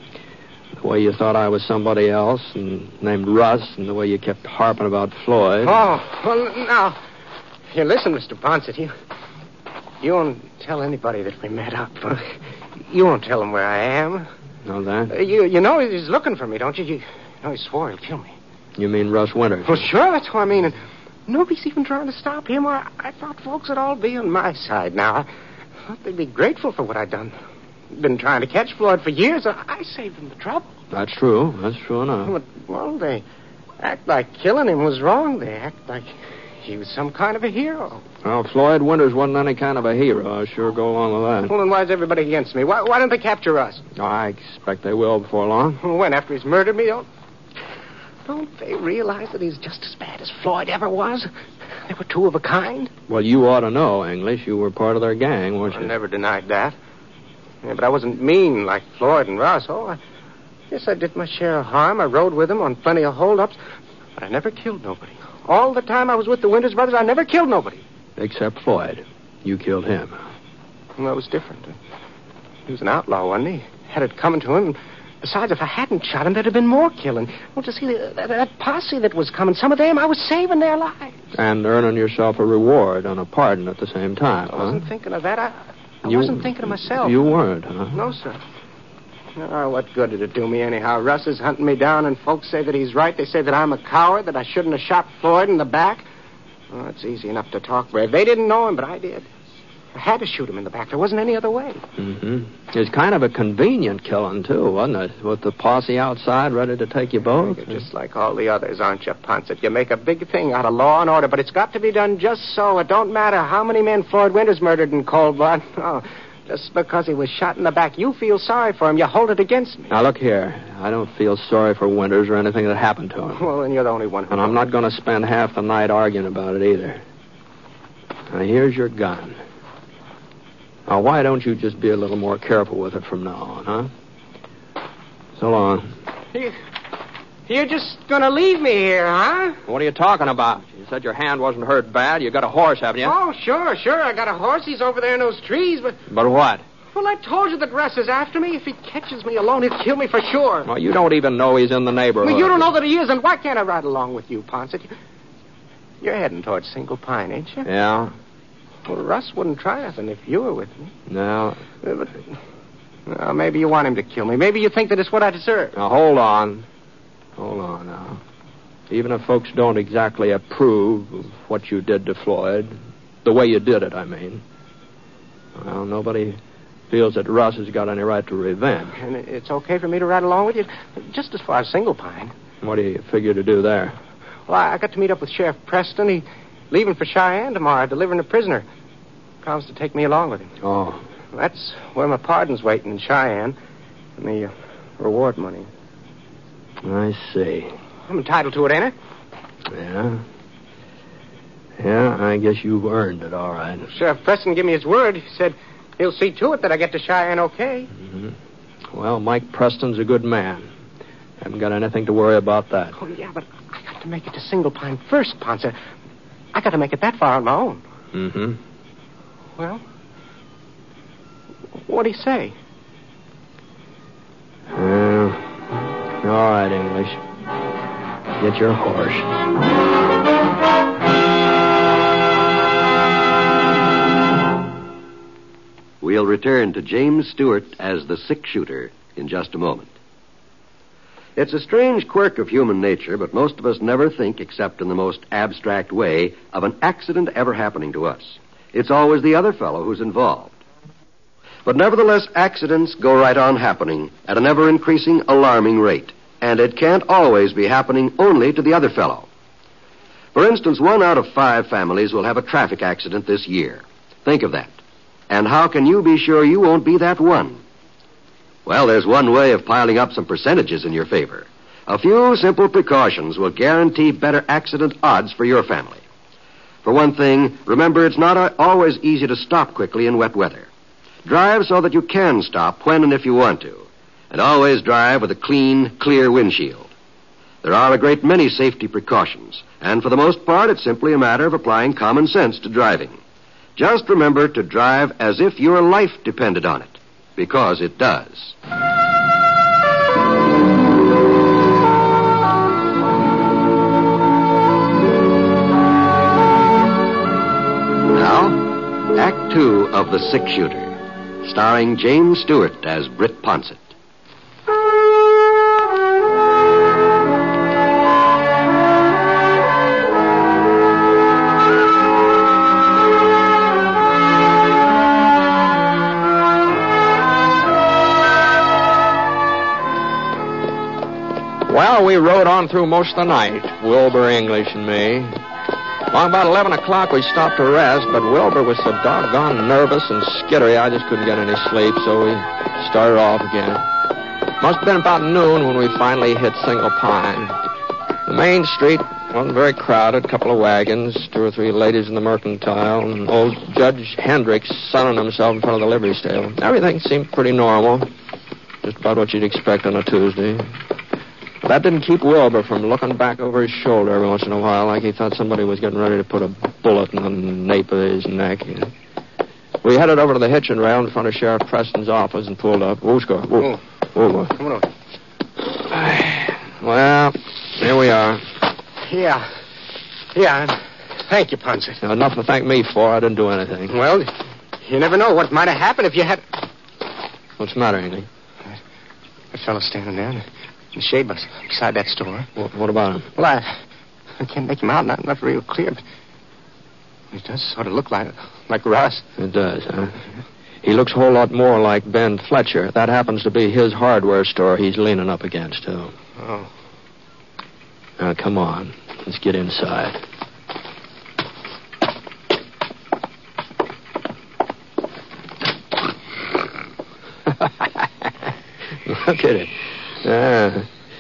The way you thought I was somebody else and named Russ, and the way you kept harping about Floyd. Oh, well, now, here, listen, Mr. Ponset. You, you won't tell anybody that we met up. You won't tell them where I am. Know that? Uh, you, you know he's looking for me, don't you? You know he swore he'll kill me. You mean Russ Winters? Well, sure, that's what I mean. And nobody's even trying to stop him. I, I thought folks would all be on my side now. I thought they'd be grateful for what I'd done. Been trying to catch Floyd for years. I, I saved him the trouble. That's true. That's true enough. But, well, they act like killing him was wrong. They act like he was some kind of a hero. Well, Floyd Winters wasn't any kind of a hero. I sure go along with that. Well, then why is everybody against me? Why, why don't they capture us? Oh, I expect they will before long. When? After he's murdered me? Don't, don't they realize that he's just as bad as Floyd ever was? They were two of a kind. Well, you ought to know, English. You were part of their gang, weren't I you? never denied that. Yeah, but I wasn't mean like Floyd and Russ. Oh, I guess I did my share of harm. I rode with them on plenty of holdups, but I never killed nobody. All the time I was with the Winters brothers, I never killed nobody. Except Floyd. You killed him. Well, that was different. He was an outlaw, wasn't he? Had it coming to him. Besides, if I hadn't shot him, there'd have been more killing. Well, to see that, that, that posse that was coming, some of them, I was saving their lives. And earning yourself a reward and a pardon at the same time, I wasn't huh? thinking of that. I, I You- wasn't thinking of myself. You weren't, huh? No, sir. Oh, what good did it do me anyhow? Russ is hunting me down, and folks say that he's right. They say that I'm a coward, that I shouldn't have shot Floyd in the back. Oh, it's easy enough to talk brave. They didn't know him, but I did. I had to shoot him in the back. There wasn't any other way. Mm-hmm. It's kind of a convenient killing, too, wasn't it? With the posse outside ready to take you both. You're just like all the others, aren't you, Ponset? You make a big thing out of law and order, but it's got to be done just so. It don't matter how many men Floyd Winters murdered in cold blood. Oh, just because he was shot in the back, you feel sorry for him. You hold it against me. Now, look here. I don't feel sorry for Winters or anything that happened to him. Well, then you're the only one who. And I'm not going to spend half the night arguing about it either. Now, here's your gun. Now, why don't you just be a little more careful with it from now on, huh? So long. You, you're just gonna leave me here, huh? What are you talking about? You said your hand wasn't hurt bad. You got a horse, haven't you? Oh, sure, sure. I got a horse. He's over there in those trees, but. But what? Well, I told you that Russ is after me. If he catches me alone, he'll kill me for sure. Well, you don't even know he's in the neighborhood. Well, you don't know that he is, and why can't I ride along with you, Ponset? You- You're heading towards Single Pine, ain't you? Yeah? Well, Russ wouldn't try nothing if you were with me. No. Uh, But, well, maybe you want him to kill me. Maybe you think that it's what I deserve. Now, hold on. Hold on now. Even if folks don't exactly approve of what you did to Floyd, the way you did it, I mean, well, nobody feels that Russ has got any right to revenge. And it's okay for me to ride along with you, just as far as Single Pine. What do you figure to do there? Well, I I got to meet up with Sheriff Preston. He leaving for Cheyenne tomorrow, delivering a prisoner. Promised to take me along with him. Oh, That's where my pardon's waiting in Cheyenne, and the uh, reward money. I see. I'm entitled to it, ain't I? Yeah. Yeah, I guess you've earned it, all right. Sheriff Preston gave me his word. He said he'll see to it that I get to Cheyenne okay. Well, Mike Preston's a good man. Haven't got anything to worry about that. Oh, yeah, but I got to make it to Single Pine first, Ponce. I got to make it that far on my own. Mm-hmm. Well, what'd he say? Uh, all right, English. Get your horse. We'll return to James Stewart as the six shooter in just a moment. It's a strange quirk of human nature, but most of us never think, except in the most abstract way, of an accident ever happening to us. It's always the other fellow who's involved. But nevertheless, accidents go right on happening at an ever increasing, alarming rate. And it can't always be happening only to the other fellow. For instance, one out of five families will have a traffic accident this year. Think of that. And how can you be sure you won't be that one? Well, there's one way of piling up some percentages in your favor. A few simple precautions will guarantee better accident odds for your family. For one thing, remember it's not always easy to stop quickly in wet weather. Drive so that you can stop when and if you want to. And always drive with a clean, clear windshield. There are a great many safety precautions, and for the most part, it's simply a matter of applying common sense to driving. Just remember to drive as if your life depended on it, because it does. Now, Act Two of The Six Shooter, starring James Stewart as Britt Ponset. Well, we rode on through most of the night, Wilbur English and me. About 11 o'clock, we stopped to rest, but Wilbur was so doggone nervous and skittery, I just couldn't get any sleep, so we started off again. Must have been about noon when we finally hit Single Pine. The main street wasn't very crowded, a couple of wagons, two or three ladies in the mercantile, and old Judge Hendricks sunning himself in front of the livery stable. Everything seemed pretty normal, just about what you'd expect on a Tuesday. That didn't keep Wilbur from looking back over his shoulder every once in a while like he thought somebody was getting ready to put a bullet in the nape of his neck. We headed over to the hitching rail in front of Sheriff Preston's office and pulled up. Who's going? Whoa. Oh. Whoa. Come on over. Well, here we are. Yeah. Yeah. Thank you, Ponce. Now, enough to thank me for. I didn't do anything. Well, you never know what might have happened if you had. What's the matter, Andy? That fellow standing there in the shade beside that store. What, what about him? Well, I, I can't make him out. Not, not real clear. But he does sort of look like like Russ. It does, huh? He looks a whole lot more like Ben Fletcher. That happens to be his hardware store he's leaning up against, too. Oh. Now, come on. Let's get inside. Look at it. Ah,